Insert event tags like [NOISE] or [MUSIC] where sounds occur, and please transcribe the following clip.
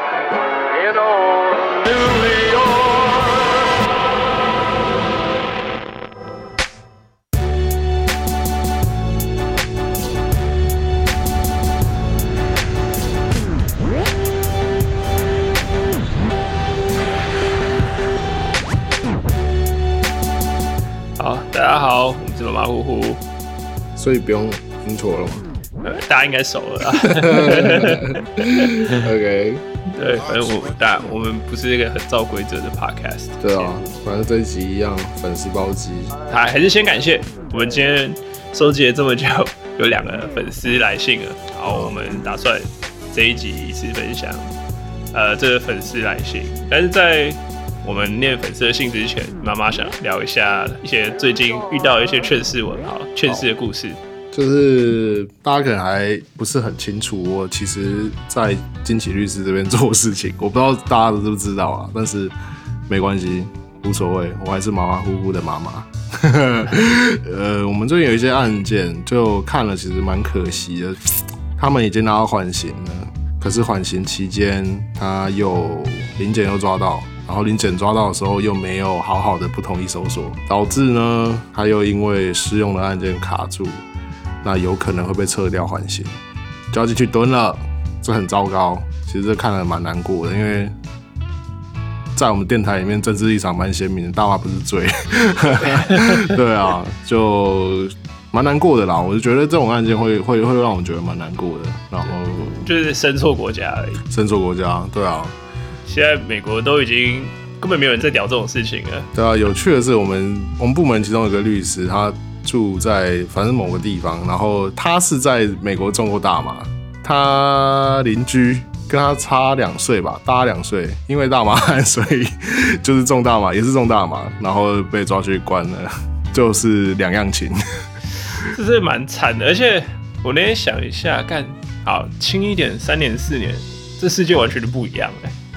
in old New York. 好，大家好，我们是马马虎虎，所以不用 intro 了嘛。呃大家应该熟 [LAUGHS] 了啦。 OK，对，反正我大我们不是一个很照规则的 podcast，对啊，反正这一集一样，粉丝包机，还还是先感谢我们今天收集了这么久，有两个粉丝来信了，然后我们打算这一集一次分享，呃，这个粉丝来信，但是在我们念粉丝的信之前，妈妈想聊一下一些最近遇到的一些劝世文好，劝世的故事。就是大家可能还不是很清楚，我其实在金奇律师这边做事情，我不知道大家知不知道啊，但是没关系，无所谓，我还是马马虎虎的妈妈。 [LAUGHS] 呃，我们最近有一些案件，就看了，其实蛮可惜的。他们已经拿到缓刑了，可是缓刑期间他又临检又抓到，然后临检抓到的时候又没有好好的不同意搜索，导致呢他又因为私用的案件卡住，那有可能会被撤掉缓刑，就要进去蹲了，这很糟糕。其实这看了蛮难过的，因为。在我们电台里面，政治立场蛮鲜明的，大话不是罪。对啊，就蛮难过的啦。我就觉得这种案件会会会让我觉得蛮难过的，然后就是生错国家而已。伸缩国家，对啊，现在美国都已经根本没有人在聊这种事情了。对啊。有趣的是，我们我们部门其中有个律师，他住在反正某个地方，然后他是在美国种过大麻，他邻居。跟他差两岁吧，大他两岁，因为大麻案，所以就是种大麻，也是种大麻，然后被抓去关了， [LAUGHS] 就是两样情。这是蛮惨的。而且我那天想一下，干好轻一点，三年四年，这世界完全就不一样了。